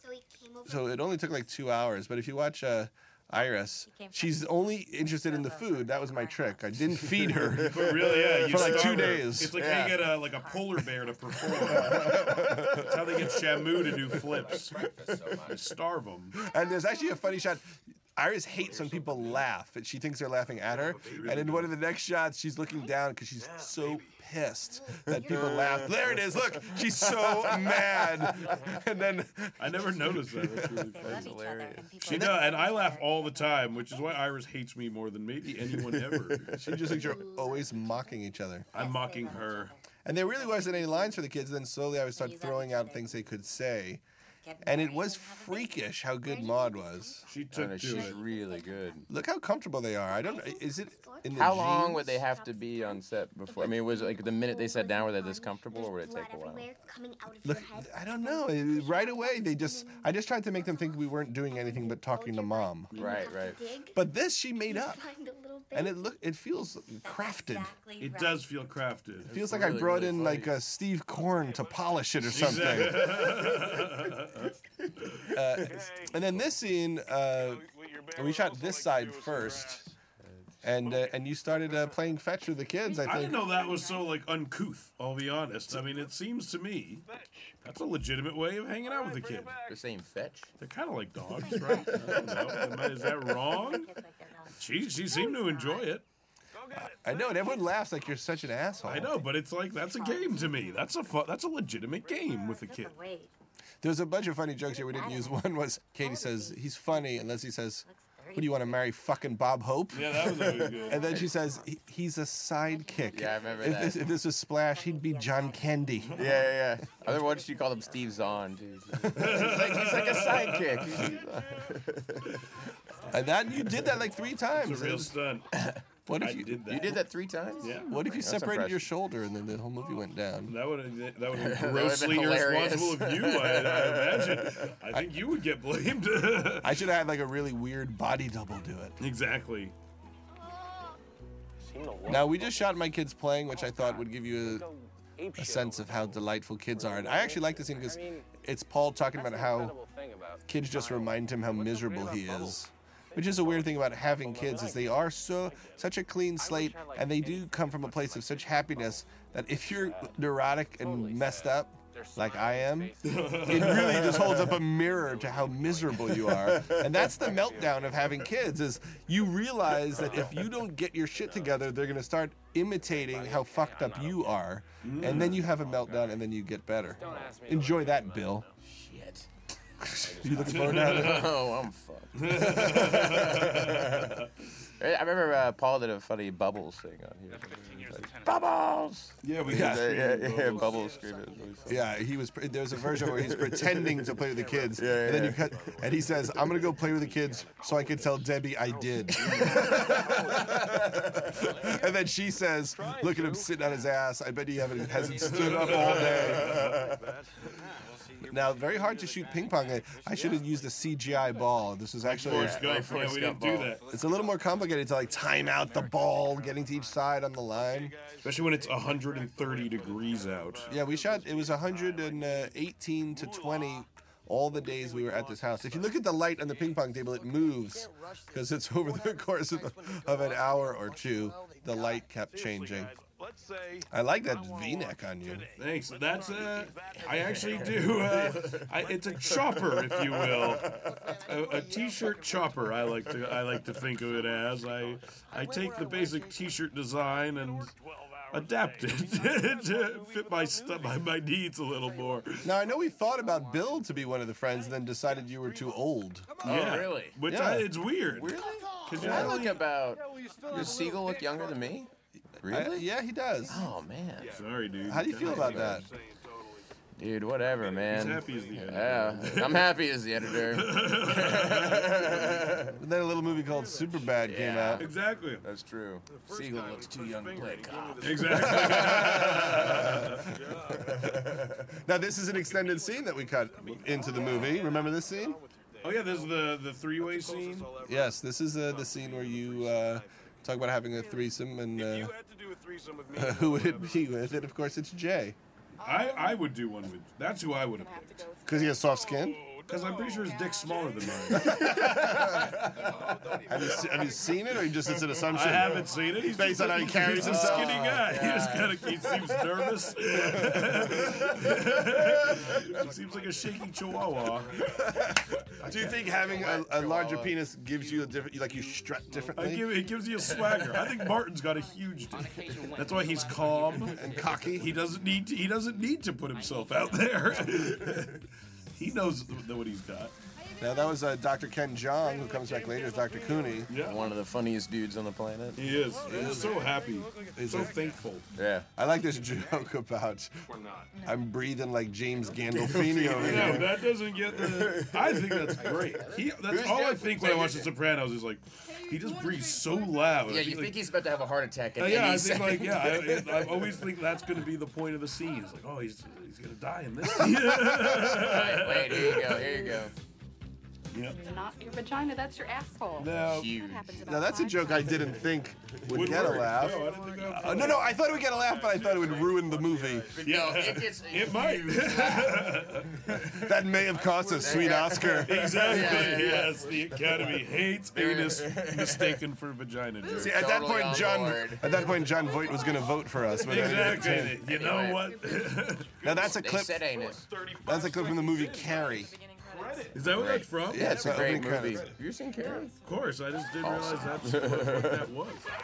so it only took like two hours. But if you watch uh, Iris, she's only interested in the food. That was my trick. I didn't feed her. But really, yeah, you for like two starve her. days. It's like they get a like a polar bear to perform. That's how they get Shamu to do flips. They starve them. and there's actually a funny shot. Iris hates when people laugh, and she thinks they're laughing at her. And in one of the next shots, she's looking down because she's so pissed that people laugh. There it is. Look, she's so mad. And then I never noticed that. That's really funny. Love each other and people She does, and I laugh all the time, which is why Iris hates me more than maybe anyone ever. she just thinks you're always mocking each other. I'm mocking her. And there really wasn't any lines for the kids. Then slowly I would start throwing out things they could say. And it was freakish how good Maud was. She took know, to she's it. really good. Look how comfortable they are. I don't. Is it in the How long genes? would they have to be on set before? I mean, was it like the minute they sat down, were they this comfortable, or would it take a while? Look, I don't know. It- Right away, they just. I just tried to make them think we weren't doing anything but talking to mom. Right, right. But this she made up, and it look. It feels crafted. It does feel crafted. It feels like I brought in like a Steve Korn to polish it or something. Uh, and then this scene, uh, we shot this side first, and uh, and you started uh, playing fetch with the kids. I think. I didn't know that was so like uncouth. I'll be honest. I mean, it seems to me that's a legitimate way of hanging out with a kid. They're saying fetch. They're kind of like dogs, right? I don't know. Am I- Is that wrong? She she seemed to enjoy it. I know, and everyone laughs like you're such an asshole. I know, but it's like that's a game to me. That's a fun, that's a legitimate game with a kid. There's a bunch of funny jokes here we didn't use. One was Katie says he's funny unless he says, "What do you want to marry, fucking Bob Hope?" Yeah, that was always good. and then she says "He- he's a sidekick. Yeah, I remember if that. This, if this was Splash, he'd be John Candy. Yeah, yeah. yeah. Other ones she called him Steve Zahn, dude. He's like, he's like a sidekick. and that you did that like three times. It's a real stunt. What if I you did that. You did that three times. Yeah. What if you That's separated your shoulder and then the whole movie went down? That would have that would would've been have been grossly hilarious. irresponsible of you. I, I imagine. I think you would get blamed. I should have had like a really weird body double do it. exactly. Now we just shot my kids playing, which I thought would give you a, a sense of how delightful kids are. And I actually like this scene because it's Paul talking about how kids just remind him how miserable he is. Which is a weird thing about having kids is they are so such a clean slate and they do come from a place of such happiness that if you're neurotic and messed up like I am, it really just holds up a mirror to how miserable you are. And that's the meltdown of having kids is you realize that if you don't get your shit together, they're going to start imitating how fucked up you are. And then you have a meltdown and then you get better. Enjoy that, Bill. Shit. You looking forward to oh, I'm fucked. I remember uh, Paul did a funny bubbles thing on here. Bubbles. Yeah, we yeah, got yeah, screaming yeah, bubbles. bubbles screaming. It was really it? Yeah, he was. pre- There's a version where he's pretending to play with the kids, Yeah, yeah, and then you yeah. cut, and he says, "I'm gonna go play with the kids so I can tell Debbie I did." and then she says, "Look at him sitting on his ass. I bet he haven't, hasn't stood up all day." Now, very hard to shoot ping pong. I- I should have used a CGI ball. This is actually Forrest Gump. Yeah, we didn't do that. It's a little more complicated to like time out the ball, getting to each side on the line. Especially when it's 130 degrees out. Yeah, we shot. It was 118 uh, to 20 all the days we were at this house. If you look at the light on the ping pong table, it moves because it's over the course of, of an hour or two. The light kept changing. I like that V-neck on you. Thanks. That's uh, I actually do. Uh, I, it's a chopper, if you will, a, a t-shirt chopper. I like to I like to think of it as. I I take the basic t-shirt design and adapt it to fit my stu- my, my needs a little more. Now I know we thought about Bill to be one of the friends, and then decided you were too old. yeah, Oh, really? Which Yeah. I, it's weird. Really? Cause I you're look really- about. Does Siegel look younger than me? I- Really? Uh, yeah, he does. Oh man. Sorry, dude. How do you feel about that? Dude, whatever, man. happy as the editor. Yeah, I'm happy as the editor. And then a little movie called Superbad came Yeah. out. Exactly. That's true. Siegel looks too young to play cop. Exactly. Now this is an extended scene that we cut into the movie. Remember this scene? oh yeah, there's the the three-way scene. Yes, this is uh, the scene where you uh, talk about having a threesome, and uh, who would it be with? And of course, it's Jay, I I would do one with. That's who I would have picked. because he has soft skin. Because I'm pretty sure his dick's smaller than mine. Have you, se- have you seen it, or you just it's an assumption? I haven't seen it. He's based on how he carries he's a himself. skinny guy. He just kind of he seems nervous. he seems like a shaky chihuah. Do you think having a, a larger penis gives you a different, like you strut I differently? give, it gives you a swagger. I think Martin's got a huge dick. That's why he's calm and cocky. He doesn't need to, he doesn't need to put himself out there. he knows th- what he's got. Now that was uh, Dr. Ken Jong, who comes back later as Dr. Cooney. Yeah. One of the funniest dudes on the planet. He is. He's so happy. so thankful. Yeah. I like this joke about I'm breathing like James Gandolfini over No, here. that doesn't get the. I think that's great. He, that's all I think when I watch The Sopranos is like, he just breathes so loud. Yeah, He, you like- think he's about to have a heart attack at Uh, yeah, any I think like second. yeah, I, I always think that's going to be the point of the scene. It's like, oh, he's he's going to die in this. wait, wait, here you go, here you go. Yep. Not your vagina, that's your asshole. Now, That happens about now that's a joke I didn't think would, Would get work. a laugh. No, I didn't think that Uh, no, no, I thought it would get a laugh, but I thought it would ruin the movie. No, it gets. It might. That may have cost a sweet Oscar. exactly. Yes, the Academy hates anus mistaken for vagina. Jerry. See, at that point, John, at that point, John Voight was going to vote for us. but I didn't Exactly. attend. You know what? Now that's a clip. anus. That's a clip from the movie Carrie. Is that what Right. that's from? Yeah, it's Yeah, it's a great opening movie. credits. Have you seen Carrie? Of course, I just didn't Awesome. realize that's what, what that was.